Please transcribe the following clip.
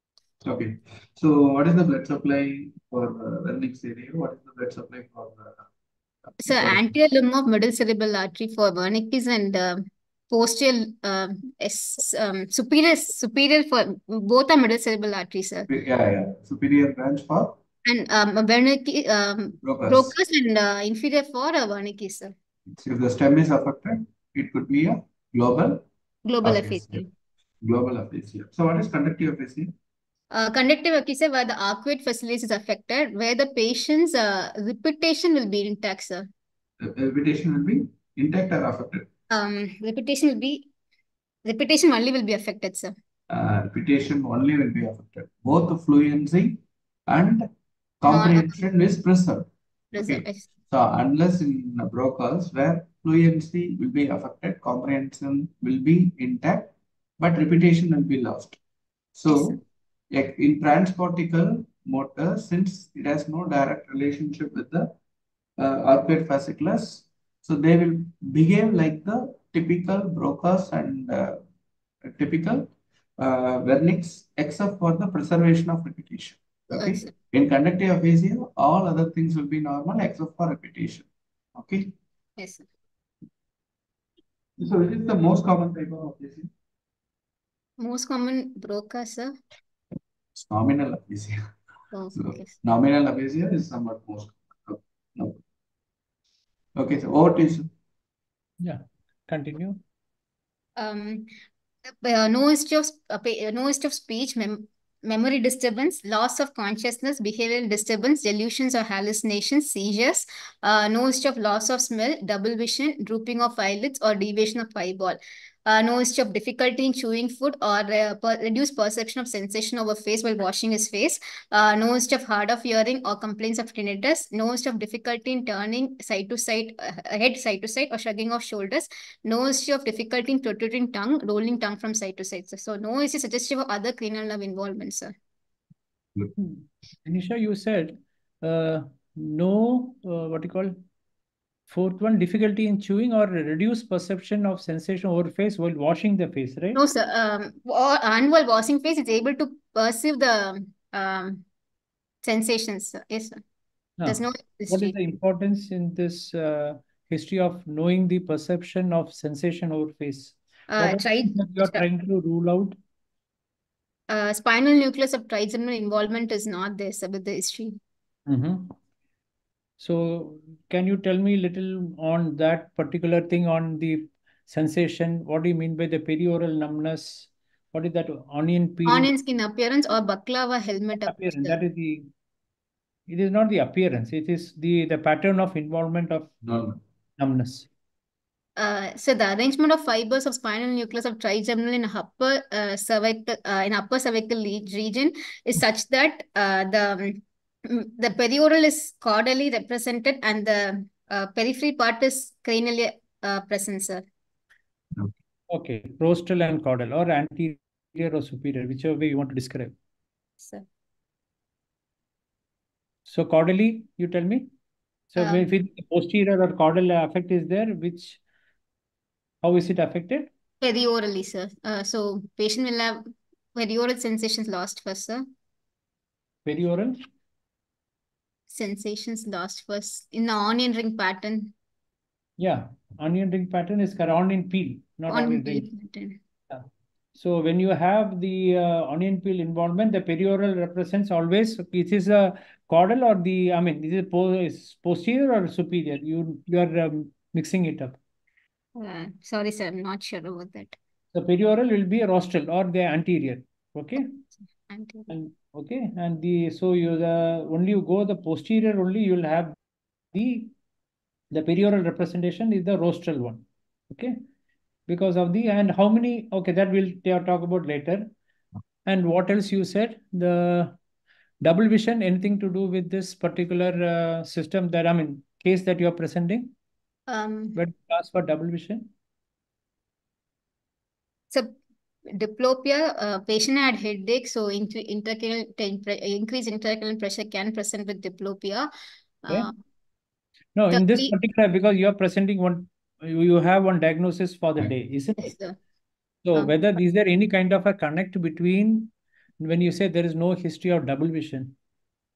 Okay. So what is the blood supply for uh, Wernicke's area? What is the blood supply for uh, so anterior limb of middle cerebral artery for Wernicke's and uh, posterior, uh, is, um, superior, superior for both are middle cerebral arteries, sir. Yeah, yeah. Superior branch for And um, Wernicke, um. Broca's and uh, inferior for uh, Wernicke's, sir. So if the stem is affected, it could be a global Global aphasia. aphasia. Global aphasia. So what is conductive aphasia? Uh, conductive aphasia where the arcuate fasciculus is affected, where the patient's uh, repetition will be intact, sir. The repetition will be intact or affected. Um, repetition will be, repetition only will be affected, sir. Uh, repetition only will be affected. Both the fluency and comprehension is preserved. Preserve- Okay. So unless in the Broca's where fluency will be affected, comprehension will be intact, but repetition will be lost. So sir. Like in transcortical motor, since it has no direct relationship with the uh, arcuate fasciculus, so they will behave like the typical Broca's and uh, typical uh, Wernicke's, except for the preservation of repetition. Okay. Yes. In conductive aphasia, all other things will be normal except for repetition. Okay. Yes, sir. So which is the most common type of aphasia? Most common Broca, sir. It's nominal aphasia. Oh, So okay. nominal aphasia is somewhat most common. No. Okay, so over to you. sir. Yeah, continue. Um, uh, no history of uh, no history of speech, mem memory disturbance, loss of consciousness, behavioral disturbance, delusions or hallucinations, seizures, uh, no history of loss of smell, double vision, drooping of eyelids or deviation of eyeball. Uh, no history of difficulty in chewing food or uh, per reduced perception of sensation over face while washing his face. Uh, no history of hard of hearing or complaints of tinnitus. No history of difficulty in turning side to side, uh, head side to side or shrugging of shoulders no history of difficulty in protruding tongue, rolling tongue from side to side. sir. So no history suggestive of other cranial nerve involvement, sir. Anisha, you said uh, no, uh, what you call fourth one, difficulty in chewing or reduced perception of sensation over face while washing the face, right? No, sir. Um, or, and while washing face, it's able to perceive the um sensations. sir. Yes, sir. There's Now, no what is the importance in this uh, history of knowing the perception of sensation over face? Uh, are tri you are trying to rule out? uh, spinal nucleus of trigeminal involvement is not there, sir, with the history. Mm-hmm. So, can you tell me a little on that particular thing on the sensation? What do you mean by the perioral numbness? What is that onion peel Onion skin appearance or balaclava helmet appearance? appearance. That is the. It is not the appearance. It is the the pattern of involvement of Normal. numbness. Uh, so the arrangement of fibers of spinal nucleus of trigeminal in upper uh, cervical uh, in upper cervical region is such that uh, the mm, the perioral is caudally represented and the uh, periphery part is cranially uh, present, sir. Okay, rostral and caudal or anterior or superior, whichever way you want to describe. So, So caudally, you tell me. So Um, if it posterior or caudal effect is there, which how is it affected? periorally, sir. Uh, so patient will have perioral sensations lost first, sir. Perioral. Sensations lost first in the onion ring pattern. Yeah, onion ring pattern is correct. Onion peel, not Onion onion ring. pattern. So when you have the uh, onion peel involvement, the perioral represents always it is a caudal or the I mean, this is it po is posterior or superior? You you are um, mixing it up. Uh, sorry, sir. I'm not sure about that. The perioral will be rostral or the anterior. Okay. Anterior. And okay, and the so you the only you go the posterior only you'll have the the perioral representation is the rostral one. Okay, because of the and how many okay that we'll ta- talk about later. And what else you said? The double vision, anything to do with this particular uh, system that, I mean, case that you are presenting? Um, you ask for double vision? so diplopia, uh, patient had headache, so inter intracranial increased intracranial pressure can present with diplopia. Okay. Uh, No, in this we- particular, because you are presenting one, you, you have one diagnosis for the day, isn't yes, it? sir. So Uh, whether is there any kind of a connect between when you say there is no history of double vision?